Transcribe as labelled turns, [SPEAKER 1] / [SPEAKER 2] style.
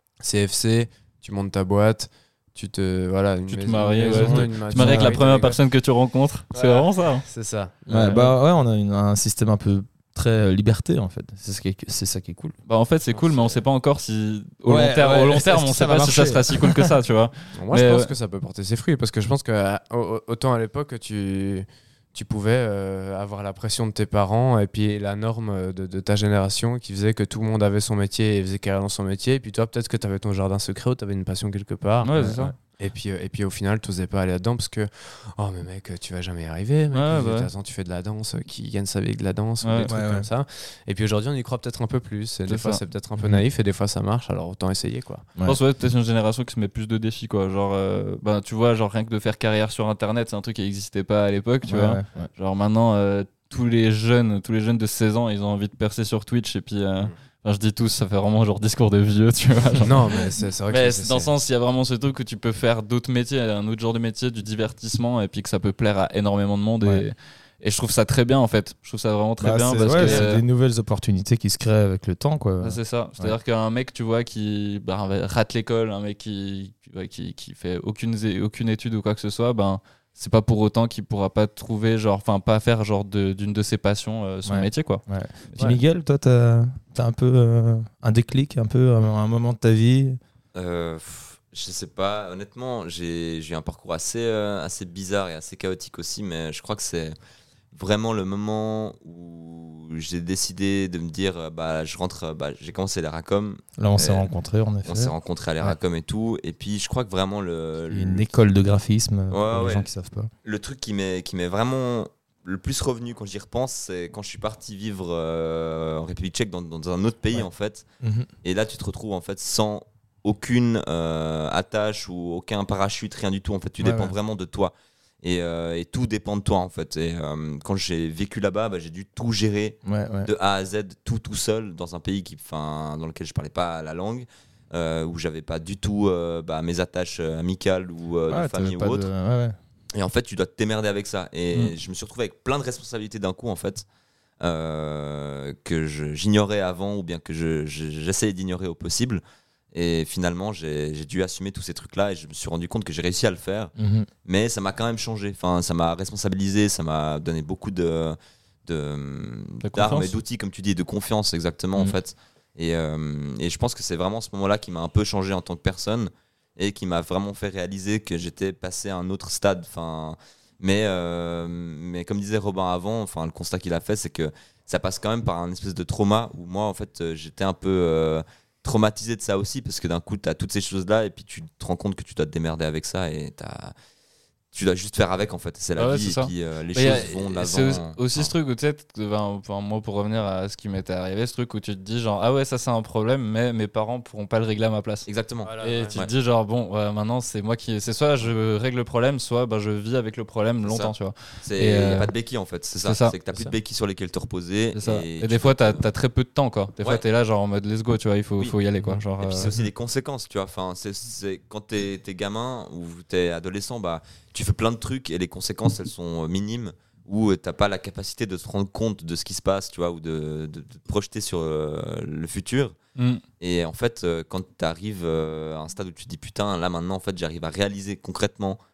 [SPEAKER 1] CFC, tu montes ta boîte. Tu te, voilà, une
[SPEAKER 2] Tu te
[SPEAKER 1] maison-
[SPEAKER 2] maries,
[SPEAKER 1] une
[SPEAKER 2] ouais.
[SPEAKER 1] maison,
[SPEAKER 2] Tu
[SPEAKER 1] une
[SPEAKER 2] Tu te maries avec la
[SPEAKER 1] maturité,
[SPEAKER 2] première
[SPEAKER 1] des gosses.
[SPEAKER 2] personne que tu rencontres. C'est
[SPEAKER 1] Voilà.
[SPEAKER 2] vraiment ça. hein.
[SPEAKER 1] C'est ça.
[SPEAKER 3] Ouais, bah ouais, on a une- un système un peu très euh, liberté en fait. C'est ce qui est- c'est ça qui est cool.
[SPEAKER 2] Bah en fait c'est cool mais on sait pas encore si au
[SPEAKER 3] Ouais,
[SPEAKER 2] long terme,
[SPEAKER 3] ouais,
[SPEAKER 2] au long
[SPEAKER 3] est-ce
[SPEAKER 2] terme
[SPEAKER 3] que
[SPEAKER 2] on
[SPEAKER 3] ça
[SPEAKER 2] sait
[SPEAKER 3] va
[SPEAKER 2] pas si ça
[SPEAKER 3] marcher
[SPEAKER 2] sera si cool que ça tu vois.
[SPEAKER 1] Moi,
[SPEAKER 2] Mais,
[SPEAKER 1] je pense
[SPEAKER 2] euh,
[SPEAKER 1] que ça peut porter ses fruits parce que je pense que à- au- autant à l'époque tu tu pouvais euh, avoir la pression de tes parents et puis la norme euh, de, de ta génération qui faisait que tout le monde avait son métier et faisait carrière dans son métier et puis toi peut-être que tu avais ton jardin secret ou tu avais une passion quelque part
[SPEAKER 2] Ouais, c'est ça.
[SPEAKER 1] et puis euh, et puis au final tu n'osais pas aller là-dedans parce que oh mais mec tu vas jamais y arriver mec.
[SPEAKER 2] Ouais, bah ouais.
[SPEAKER 1] attends tu fais de la danse euh, qui gagne sa vie avec de la danse ou
[SPEAKER 2] Ouais.
[SPEAKER 1] des trucs
[SPEAKER 3] Ouais, ouais.
[SPEAKER 1] comme ça et puis aujourd'hui on y croit peut-être un peu plus et
[SPEAKER 2] C'est
[SPEAKER 1] des fois
[SPEAKER 2] ça. Mm.
[SPEAKER 1] c'est peut-être un peu naïf et des fois ça marche alors autant essayer quoi
[SPEAKER 2] Je pense ouais peut-être une génération qui se met plus de défis quoi genre euh, bah, tu vois genre rien que de faire carrière sur internet c'est un truc qui n'existait pas à l'époque tu
[SPEAKER 3] Ouais,
[SPEAKER 2] vois.
[SPEAKER 3] ouais, ouais.
[SPEAKER 2] Genre maintenant euh, tous les jeunes tous les jeunes de 16 ans ils ont envie de percer sur Twitch et puis euh,
[SPEAKER 1] Mm.
[SPEAKER 2] enfin, je dis tous ça fait vraiment genre discours de vieux tu vois. genre.
[SPEAKER 1] non mais c'est c'est vrai que
[SPEAKER 2] Mais
[SPEAKER 1] c'est-
[SPEAKER 2] c'est- dans le sens, il y a vraiment ce truc où tu peux faire d'autres métiers, un autre genre de métier, du divertissement, et puis que ça peut plaire à énormément de monde.
[SPEAKER 3] Ouais.
[SPEAKER 2] Et, et je trouve ça très bien, en fait. Je trouve ça vraiment très
[SPEAKER 3] Bah,
[SPEAKER 2] bien
[SPEAKER 3] c'est
[SPEAKER 2] parce
[SPEAKER 3] ouais,
[SPEAKER 2] que euh,
[SPEAKER 3] c'est des nouvelles opportunités qui se créent avec le temps quoi.
[SPEAKER 2] ah, c'est ça. C'est-à-dire qu'un mec, tu vois, qui bah, rate l'école, un mec qui, ouais, qui, qui fait aucune, aucune étude ou quoi que ce soit, ben, c'est pas pour autant qu'il pourra pas trouver, genre, enfin, pas faire genre de- d'une de, ses passions euh, son
[SPEAKER 3] Ouais.
[SPEAKER 2] métier, quoi.
[SPEAKER 3] Puis Miguel, toi t'as as un peu euh, un déclic, un peu un, un moment de ta vie.
[SPEAKER 4] Euh, pff, je sais pas, honnêtement, j'ai j'ai eu un parcours assez, euh, assez bizarre et assez chaotique aussi, mais je crois que c'est vraiment le moment où où j'ai décidé de me dire, euh, bah, je rentre, euh, bah, j'ai commencé à la racom,
[SPEAKER 3] Là, on s'est
[SPEAKER 4] Euh,
[SPEAKER 3] rencontrés, en effet.
[SPEAKER 4] on s'est rencontrés à la
[SPEAKER 3] Ouais.
[SPEAKER 4] racom et tout, et puis je crois que vraiment le, le,
[SPEAKER 3] Une école de graphisme, pour
[SPEAKER 4] Ouais,
[SPEAKER 3] les
[SPEAKER 4] ouais.
[SPEAKER 3] gens qui savent pas.
[SPEAKER 4] le truc qui m'est qui m'est vraiment le plus revenu quand j'y repense, c'est quand je suis parti vivre euh, en République tchèque, dans, dans un autre pays
[SPEAKER 3] Ouais.
[SPEAKER 4] en fait,
[SPEAKER 3] Mhm.
[SPEAKER 4] et là, tu te retrouves en fait sans aucune euh, attache ou aucun parachute, rien du tout. En fait, tu
[SPEAKER 3] Ouais,
[SPEAKER 4] dépends
[SPEAKER 3] ouais.
[SPEAKER 4] vraiment de toi. Et, euh, et tout dépend de toi en fait. Et euh, quand j'ai vécu là-bas, bah, j'ai dû tout gérer
[SPEAKER 3] Ouais, ouais.
[SPEAKER 4] de A à Z, tout tout seul, dans un pays qui, 'fin, dans lequel je parlais pas la langue, euh, où j'avais pas du tout euh, bah, mes attaches euh, amicales ou euh,
[SPEAKER 3] Ouais,
[SPEAKER 4] de famille
[SPEAKER 3] Ah, t'avais
[SPEAKER 4] ou
[SPEAKER 3] pas Hmm. de-
[SPEAKER 4] autre.
[SPEAKER 3] ouais, ouais.
[SPEAKER 4] Et en fait, tu dois te démerder avec ça. Et je me suis retrouvé avec plein de responsabilités d'un coup, en fait, euh, que je- j'ignorais avant ou bien que je- je- j'essayais d'ignorer au possible. Et finalement, j'ai j'ai dû assumer tous ces trucs-là et je me suis rendu compte que j'ai réussi à le faire.
[SPEAKER 3] Mhm.
[SPEAKER 4] Mais ça m'a quand même changé. Enfin, ça m'a responsabilisé, ça m'a donné beaucoup de de-
[SPEAKER 2] De
[SPEAKER 4] d'armes et
[SPEAKER 2] confiance.
[SPEAKER 4] d'outils, comme tu dis, et de confiance, exactement, en
[SPEAKER 3] Mhm.
[SPEAKER 4] fait. Et, euh, et je pense que c'est vraiment ce moment-là qui m'a un peu changé en tant que personne et qui m'a vraiment fait réaliser que j'étais passé à un autre stade. Enfin, mais, euh, mais comme disait Robin avant, enfin, le constat qu'il a fait, c'est que ça passe quand même par un espèce de trauma où moi, en fait, euh, j'étais un peu euh, traumatisé de ça aussi parce que d'un coup, tu as toutes ces choses-là et puis tu te rends compte que tu dois te démerder avec ça et t'as- tu dois juste faire avec, en fait. C'est la
[SPEAKER 2] Ah ouais,
[SPEAKER 4] vie
[SPEAKER 2] c'est
[SPEAKER 4] et
[SPEAKER 2] ça.
[SPEAKER 4] puis euh, les
[SPEAKER 2] Mais y a-
[SPEAKER 4] choses vont de
[SPEAKER 2] C'est aussi,
[SPEAKER 4] l'avant. hein.
[SPEAKER 2] aussi ce
[SPEAKER 4] Enfin,
[SPEAKER 2] truc où tu sais, t- ben, enfin, moi pour revenir à ce qui m'était arrivé, ce truc où tu te dis genre ah ouais ça c'est un problème mais mes parents pourront pas le régler à ma place.
[SPEAKER 4] Exactement.
[SPEAKER 2] Et tu
[SPEAKER 4] Ouais.
[SPEAKER 2] te dis genre bon ouais, maintenant c'est moi qui c'est soit je règle le problème soit ben, je vis avec le problème
[SPEAKER 4] C'est
[SPEAKER 2] longtemps tu vois.
[SPEAKER 4] C'est
[SPEAKER 2] Et,
[SPEAKER 4] y a
[SPEAKER 2] euh,
[SPEAKER 4] pas de béquilles en fait, c'est
[SPEAKER 2] c'est
[SPEAKER 4] ça.
[SPEAKER 2] ça.
[SPEAKER 4] C'est que t'as plus
[SPEAKER 2] C'est
[SPEAKER 4] de
[SPEAKER 2] ça.
[SPEAKER 4] béquilles sur lesquelles te reposer.
[SPEAKER 2] C'est ça. Et,
[SPEAKER 4] tu- euh,
[SPEAKER 2] des fois, t'as as très peu de temps, quoi. Des fois,
[SPEAKER 4] Ouais.
[SPEAKER 2] t'es là, genre en mode let's go, tu vois, il faut,
[SPEAKER 4] Oui.
[SPEAKER 2] faut y aller, quoi. Genre,
[SPEAKER 4] Et puis c'est
[SPEAKER 2] euh,
[SPEAKER 4] aussi des conséquences, tu vois. Enfin, c'est- c'est quand t'es es gamin ou t'es adolescent, bah tu fais plein de trucs et les conséquences elles sont euh, minimes ou euh, t'as pas la capacité de te rendre compte de ce qui se passe, tu vois, ou de, de- de te projeter sur euh, le futur.
[SPEAKER 2] mm.
[SPEAKER 4] Et en fait, euh, quand t'arrives euh, à un stade où tu te dis putain, là maintenant en fait j'arrive à réaliser concrètement